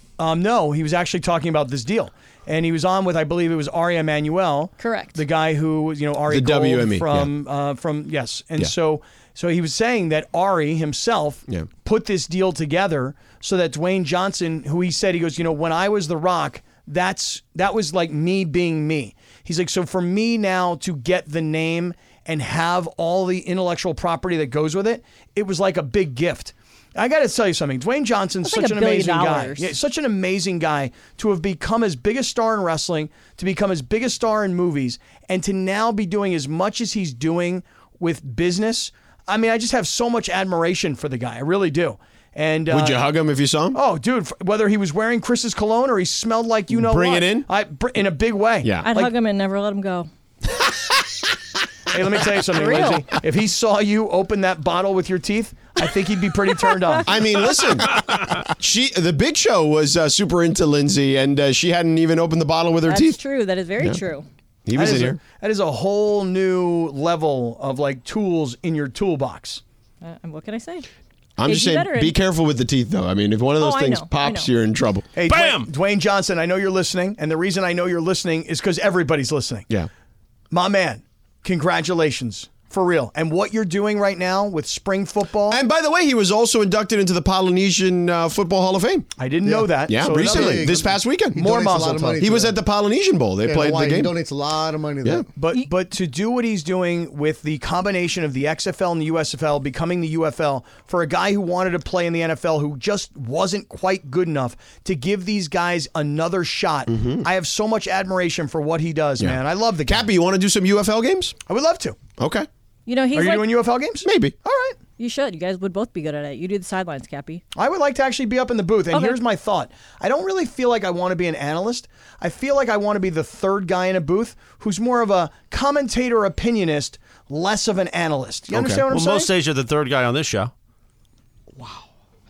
Um, no, he was actually talking about this deal. And he was on with, I believe it was Ari Emanuel. Correct. The guy who, was, you know, Ari The Gold WME, from, uh, from yes. And Yeah. so, so he was saying that Ari himself Yeah. put this deal together so that Dwayne Johnson, who he said, he goes, you know, when I was The Rock, that's, that was like me being me. He's like, so for me now to get the name and have all the intellectual property that goes with it, it was like a big gift. I got to tell you something. Dwayne Johnson's That's like such a an billion amazing guy. dollars. Yeah, such an amazing guy to have become his biggest star in wrestling, to become his biggest star in movies, and to now be doing as much as he's doing with business. I mean, I just have so much admiration for the guy. I really do. And uh, Would you hug him if you saw him? Oh, dude! f- Whether he was wearing Chris's cologne or he smelled like you know, Bring what, it in? I br- in a big way. Yeah. I'd Like- hug him and never let him go. Hey, let me tell you something, Lindsay. If he saw you open that bottle with your teeth, I think he'd be pretty turned on. I mean, listen. she, the Big Show was uh, super into Lindsay, and uh, she hadn't even opened the bottle with her That's teeth. true. That is very true. He That was in is, here. a, that is a whole new level of like tools in your toolbox. Uh, and what can I say? I'm Is just he saying, better? be careful with the teeth, though. I mean, if one of those Oh, I things know, I pops, know. you're in trouble. Hey, Bam! Dwayne, Dwayne Johnson, I know you're listening, and the reason I know you're listening is because everybody's listening. Yeah. My man, congratulations. For real. And what you're doing right now with spring football, And by the way, he was also inducted into the Polynesian uh, Football Hall of Fame. I didn't know that. Yeah, So recently, Yeah, this he- past weekend. he More donates a muscle lot of tone. money He to was that. at the Polynesian Bowl. They Yeah, in played Hawaii. the game. He donates a lot of money to Yeah. that. But but to do what he's doing with the combination of the XFL and the USFL becoming the UFL for a guy who wanted to play in the NFL who just wasn't quite good enough to give these guys another shot. I have so much admiration for what he does, man. I love the guy. Mm-hmm. Cappy, you want to do some UFL games? I would love to. Okay, You know, he's Are you like, doing UFL games? maybe. All right. you should. You guys would both be good at it. You do the sidelines, Cappy. I would like to actually be up in the booth. And Okay. here's my thought I don't really feel like I want to be an analyst. I feel like I want to be the third guy in a booth who's more of a commentator opinionist, less of an analyst. You understand what I'm Well, saying? most days you're the third guy on this show.